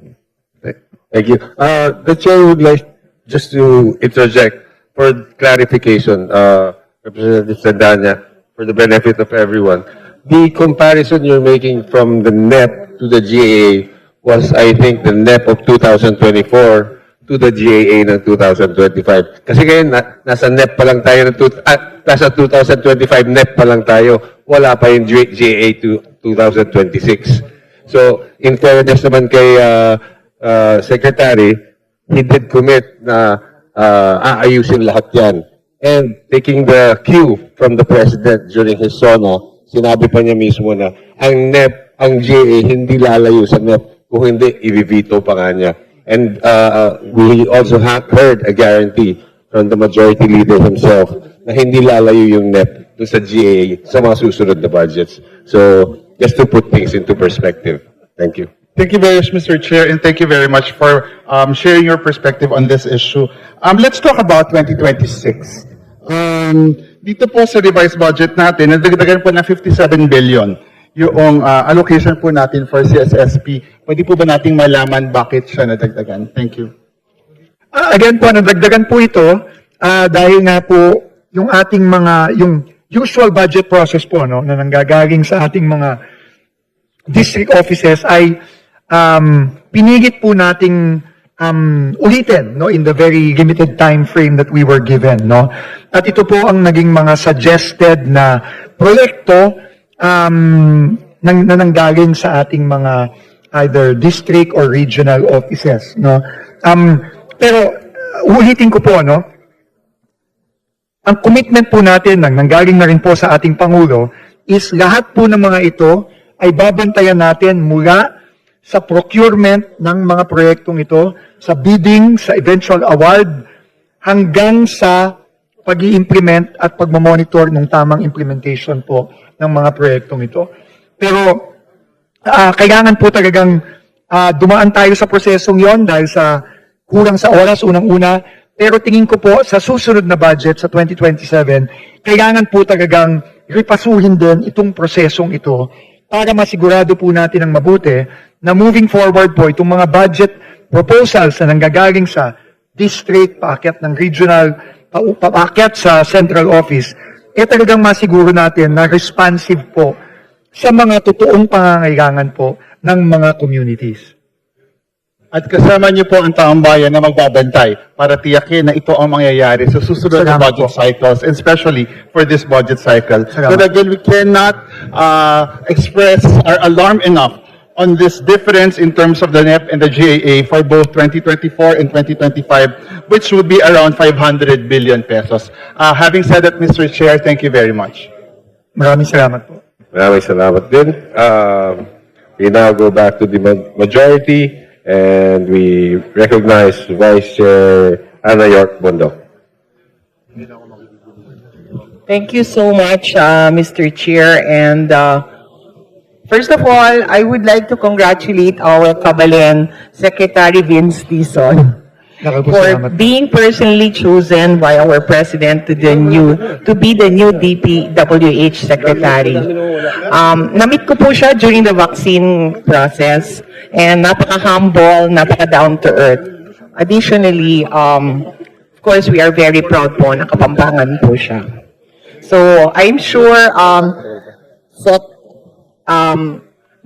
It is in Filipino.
Thank you. Uh, the chair would like just to interject for clarification, uh, Representative Sandanya, for the benefit of everyone. The comparison you're making from the NEP to the GAA was, I think, the NEP of 2024 to the GAA ng 2025. Kasi ngayon, na, nasa NEP pa lang tayo, ng, ah, nasa 2025 NEP pa lang tayo, wala pa yung GAA to 2026. So, in fairness naman kay uh, uh, Secretary, he did commit na uh, aayusin lahat yan. And taking the cue from the President during his SONA, sinabi pa niya mismo na ang NEP, ang GA, hindi lalayo sa NEP kung hindi, i-veto pa nga niya. And uh, we also heard a guarantee from the majority leader himself na hindi lalayo yung NEP dun sa GA sa mga susunod na budgets. So, just to put things into perspective. Thank you. Thank you very much, Mr. Chair, and thank you very much for um, sharing your perspective on this issue. Um, let's talk about 2026. Um, dito po sa revised budget natin, nadagdagan po ng 57 billion yung uh, allocation po natin for CSSP. Pwede po ba nating malaman bakit siya nadagdagan? Thank you. Ah, again po, nadagdagan po ito ah, dahil nga po yung ating mga, yung usual budget process po, no, na nanggagaling sa ating mga district offices ay um, pinilit po nating um, ulitin no, in the very limited time frame that we were given. No? At ito po ang naging mga suggested na proyekto um, nang, na nanggaling sa ating mga either district or regional offices. No? Um, pero uh, ulitin ko po, no? ang commitment po natin, nang nanggaling na rin po sa ating Pangulo, is lahat po ng mga ito ay babantayan natin mula sa procurement ng mga proyektong ito, sa bidding, sa eventual award, hanggang sa pag implement at pagmamonitor ng tamang implementation po ng mga proyektong ito. Pero Ah, kailangan po talagang ah, dumaan tayo sa prosesong yon dahil sa kulang sa oras unang-una. Pero tingin ko po sa susunod na budget sa 2027, kailangan po talagang ripasuhin din itong prosesong ito para masigurado po natin ang mabuti na moving forward po itong mga budget proposals na nanggagaling sa district, paakyat ng regional, pa- paakyat sa central office, eh talagang masiguro natin na responsive po sa mga totoong pangangailangan po ng mga communities. At kasama niyo po ang taong bayan na magbabantay para tiyakin na ito ang mangyayari sa susunod na budget po. cycles, and especially for this budget cycle. Salamat. But again, we cannot uh, express our alarm enough on this difference in terms of the NEP and the GAA for both 2024 and 2025, which would be around 500 billion pesos. Uh, having said that, Mr. Chair, thank you very much. Maraming salamat po. Maraming salamat din. Um, we now go back to the majority and we recognize Vice Chair Ana York Bondo. Thank you so much, uh, Mr. Chair. And uh, first of all, I would like to congratulate our Kabalen Secretary Vince Dizon for being personally chosen by our president to the new to be the new DPWH secretary. Um, namit ko po siya during the vaccine process and napaka-humble, napaka-down to earth. Additionally, um, of course, we are very proud po na kapampangan po siya. So I'm sure um, so, um,